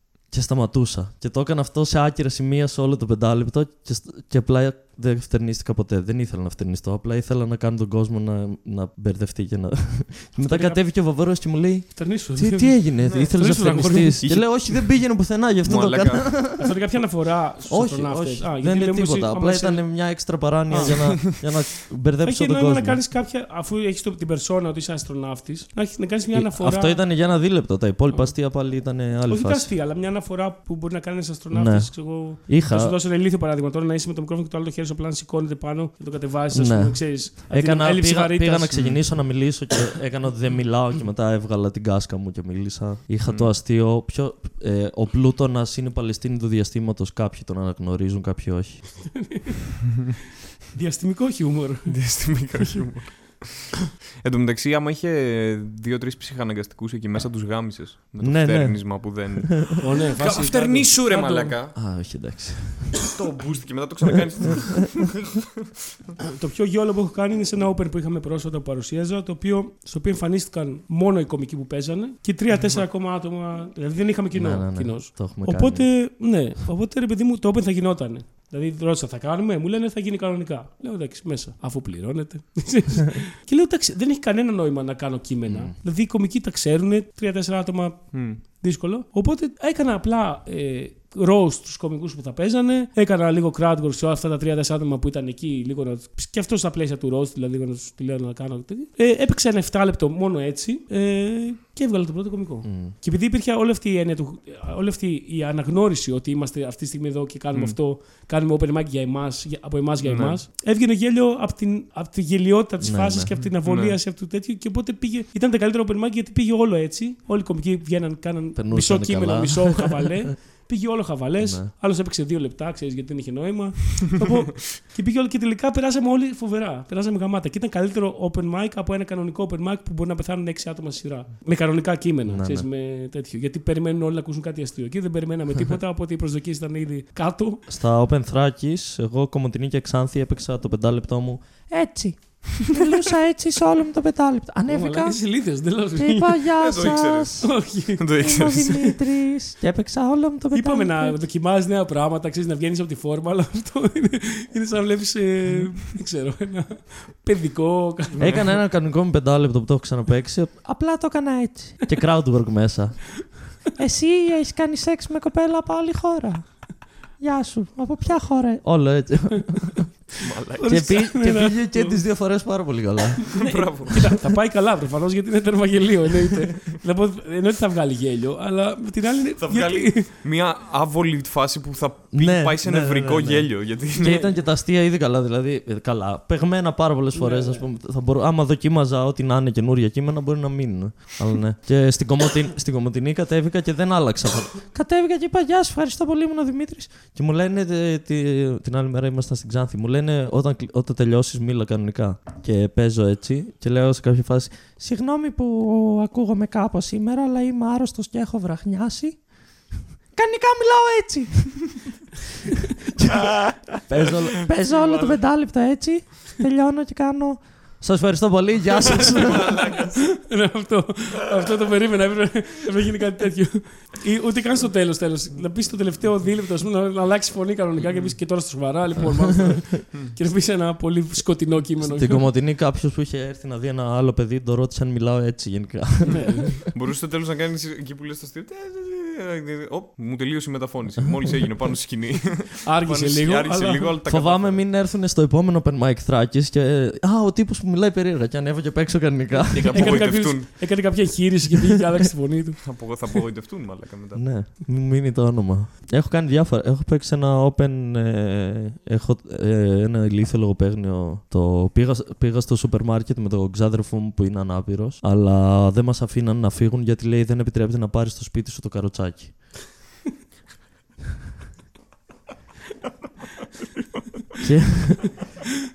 και σταματούσα. Και το έκανα αυτό σε άκυρα σημεία σε όλο το πεντάλεπτο και, σ- και απλά δεν φτερνίστηκα ποτέ. Δεν ήθελα να φτερνιστώ. Απλά ήθελα να κάνω τον κόσμο να, να μπερδευτεί και να. και μετά πήγα- κατέβηκε ο Βαβόρο και μου λέει: Φτερνίσου. Τι, τι έγινε, ήθελες να φτερνίσου, αγόρι μου. φτερνιστεί. Και λέω: Όχι, δεν πήγαινε πουθενά, γι' αυτό το Μαλάκα. έκανα. Αυτό είναι κάποια αναφορά στους όχι, αστροναύτε. όχι. δεν είναι τίποτα. Απλά ήταν μια έξτρα παράνοια Α. για να, για να μπερδέψω Έχει τον νόημα να κόσμο. κάνεις κάποια. Αφού έχεις την περσόνα ότι είσαι αστροναύτης, να, έχεις- να κάνεις μια Ε, αναφορά. Αυτό ήταν για ένα δίλεπτο. Τα υπόλοιπα Α. αστεία πάλι ήταν άλλη Όχι τα φάση. αστεία, αλλά μια αναφορά που μπορεί να κάνει ένας αστροναύτης. Ναι. Θα σου Είχα. δώσω ένα ηλίθιο παράδειγμα τώρα να είσαι με το μικρόφωνο και το άλλο το χέρι σου απλά να σηκώνεται πάνω και το κατεβάζει. Ναι. Α πούμε, ξέρεις, από την Έκανα, έλλειψη πήγα, βαρύτητας. πήγα να ξεκινήσω να μιλήσω και έκανα ότι δεν μιλάω και μετά έβγαλα την κάσκα μου και μίλησα. Είχα το αστείο. Ποιο, ε, ο Πλούτονα είναι Παλαιστίνη του διαστήματος. Κάποιοι τον αναγνωρίζουν, κάποιοι όχι. Διαστημικό χιούμορ. Διαστημικά χιούμορ. Εν τω μεταξύ, άμα είχε δύο-τρεις ψυχαναγκαστικούς εκεί μέσα, τους γάμισες. Με το Ναι, ναι. φτέρνισμα που δεν. Ω, ναι, φάση, Φτερνίσου ρε κάτω. μαλακά. Α, όχι, εντάξει. Το boost και μετά το ξανακάνεις. Το πιο γιόλο που έχω κάνει είναι σε ένα open που είχαμε πρόσφατα που παρουσίαζα, το οποίο, στο οποίο εμφανίστηκαν μόνο οι κομικοί που παίζανε και τρία-τέσσερα ακόμα άτομα. Δηλαδή δεν είχαμε κοινό. Ναι, ναι, ναι. κοινός. Το έχουμε Οπότε, κάνει. ναι, οπότε ρε παιδί μου, το open θα γινόταν. Δηλαδή ρώτησα, θα κάνουμε, μου λένε θα γίνει κανονικά. Λέω εντάξει, μέσα, αφού πληρώνεται. και λέω εντάξει, δεν έχει κανένα νόημα να κάνω κείμενα. Δηλαδή οι κομικοί τα ξέρουν, τρία-τέσσερα άτομα δύσκολο. Οπότε έκανα απλά ε, roast τους κομικούς που θα παίζανε. Έκανα λίγο crowd work σε όλα αυτά τα τρία τέσσερα άτομα που ήταν εκεί. Λίγο να, τους- και αυτό στα πλαίσια του roast, δηλαδή λίγο να του λέω να κάνω. τέτοιο. Ε, έπαιξα ένα 7 λεπτό μόνο έτσι ε, και έβγαλα το πρώτο κομικό. Μμ. Και επειδή υπήρχε όλη αυτή η έννοια του, όλη αυτή η αναγνώριση ότι είμαστε αυτή τη στιγμή εδώ και κάνουμε Μμ. αυτό, κάνουμε open mic για εμάς, για- από εμάς για Ναι. εμάς, έβγαινε γέλιο από, την, από τη γελιότητα της Ναι, φάσης ναι. και από την αβολίαση αυτού του τέτοιου. Και οπότε πήγε, ήταν το καλύτερο open mic γιατί πήγε όλο έτσι. Όλοι οι κομικοί βγαίναν, κάναν Περνούσαν μισό κείμενο, καλά. μισό χαβαλέ. Πήγε όλο χαβαλές. Ναι. Άλλος έπαιξε δύο λεπτά, ξέρεις γιατί δεν είχε νόημα. Οπότε- και πήγε όλο και τελικά περάσαμε όλοι φοβερά. Περάσαμε γαμάτα. Και ήταν καλύτερο open mic από ένα κανονικό open mic που μπορεί να πεθάνουν έξι άτομα στη σειρά. Με κανονικά κείμενα. Ναι, ξέρεις, ναι. με τέτοιο. Γιατί περιμένουν όλοι να ακούσουν κάτι αστείο. Εκεί δεν περιμέναμε τίποτα, οπότε οι προσδοκίες ήταν ήδη κάτω. Στα Open Thrakis, εγώ Κομωτινή και Ξάνθη έπαιξα το πεντάλεπτό μου έτσι. Μιλούσα έτσι σε όλο μου το πεντάλεπτο. Ανέβηκα Είσαι ηλίθιος, δεν λέω. και είπα Γεια Δεν το ήξερες. σας. Όχι. Δεν το Είμαι ο ήξερες. Δημήτρης. Και έπαιξα όλο μου το πεντάλεπτο. Είπαμε να δοκιμάζεις νέα πράγματα, ξέρεις να βγαίνεις από τη φόρμα, αλλά αυτό είναι, είναι σαν να βλέπεις. δεν ξέρω, ένα παιδικό. Έκανα ένα κανονικό μου πεντάλεπτο που το έχω ξαναπέξει. Απλά το έκανα έτσι. Και crowdwork μέσα. Εσύ έχεις κάνει σεξ με κοπέλα από άλλη χώρα. Γεια σου. Από ποια χώρα; Όλο έτσι. Και, πή- και πήγε και τις δύο φορές πάρα πολύ καλά. Μπράβο. Κοίτα, θα πάει καλά προφανώς γιατί είναι τέρμα γελίο. Εννοείται. δηλαδή, εννοείται θα βγάλει γέλιο, αλλά με την άλλη. είναι- Θα γιατί- βγάλει μια άβολη φάση που θα πει- Ναι, πάει σε ναι, ναι, νευρικό ναι, ναι. γέλιο. Γιατί Και ήταν και τα αστεία ήδη καλά. Δηλαδή, ε, καλά. Παιγμένα πάρα πολλές φορές. Ναι, ναι. πούμε. Θα μπορώ, άμα δοκίμαζα ό,τι να είναι καινούργια κείμενα, μπορεί να μείνουν. Αλλά ναι. και στην, Κομωτιν, στην Κομωτινή κατέβηκα και δεν άλλαξα. κατέβηκα και είπα Γεια σου, ευχαριστώ πολύ, ήμουν ο Δημήτρης. Και μου λένε ε, τη- την άλλη μέρα ήμασταν στην Ξάνθη. Μου λένε όταν, κλ- όταν τελειώσεις, μίλα κανονικά. Και παίζω έτσι και λέω σε κάποια φάση Συγγνώμη που ακούγομαι κάπως σήμερα, αλλά είμαι άρρωστος και έχω βραχνιάσει. Κανονικά μιλάω έτσι. παίζω, παίζω όλο το πεντάλεπτο έτσι. Τελειώνω και κάνω. Σας ευχαριστώ πολύ. Γεια σας. Ναι, αυτό, αυτό το περίμενα. Έπρεπε έπρεπε να γίνει κάτι τέτοιο. Ή ούτε καν στο τέλος. Τέλος. Να πεις το τελευταίο δίλεπτο, ας πούμε, να, να αλλάξει φωνή κανονικά και να πεις και τώρα στο σοβαρά. Λοιπόν, μάλλον, και να πεις ένα πολύ σκοτεινό κείμενο. Στην Κομωτινή κάποιος που είχε έρθει να δει ένα άλλο παιδί το ρώτησε αν μιλάω έτσι γενικά. Ναι. μπορούσε στο τέλος να κάνεις εκεί που λες το αστείο. Ω, μου τελείωσε η μεταφώνηση. Μόλις έγινε πάνω στη σκηνή. Άργησε Πάνω στη- λίγο. άργησε αλλά- λίγο, αλλά τα Φοβάμαι κατάφερε. μην έρθουν στο επόμενο open mic Θράκης και. Α, ο τύπος που μιλάει περίεργα και ανέβω και παίξω κανονικά. Και θα Έκανε, κάποιος, απογοητευτούν. έκανε κάποια εγχείρηση και πήγε και άλλαξε τη φωνή του. Θα απο- Θα απογοητευτούν μαλάκα μετά. ναι, μου μείνει το όνομα. Έχω κάνει διάφορα. Έχω παίξει ένα open. ε, έχω ε, ένα ηλίθιο λογοπαίγνιο. Το πήγα, πήγα στο σούπερ μάρκετ με τον ξάδερφό μου που είναι ανάπηρος. Αλλά δεν μας αφήναν να φύγουν γιατί λέει δεν επιτρέπεται να πάρεις στο σπίτι σου το καροτσάκι. και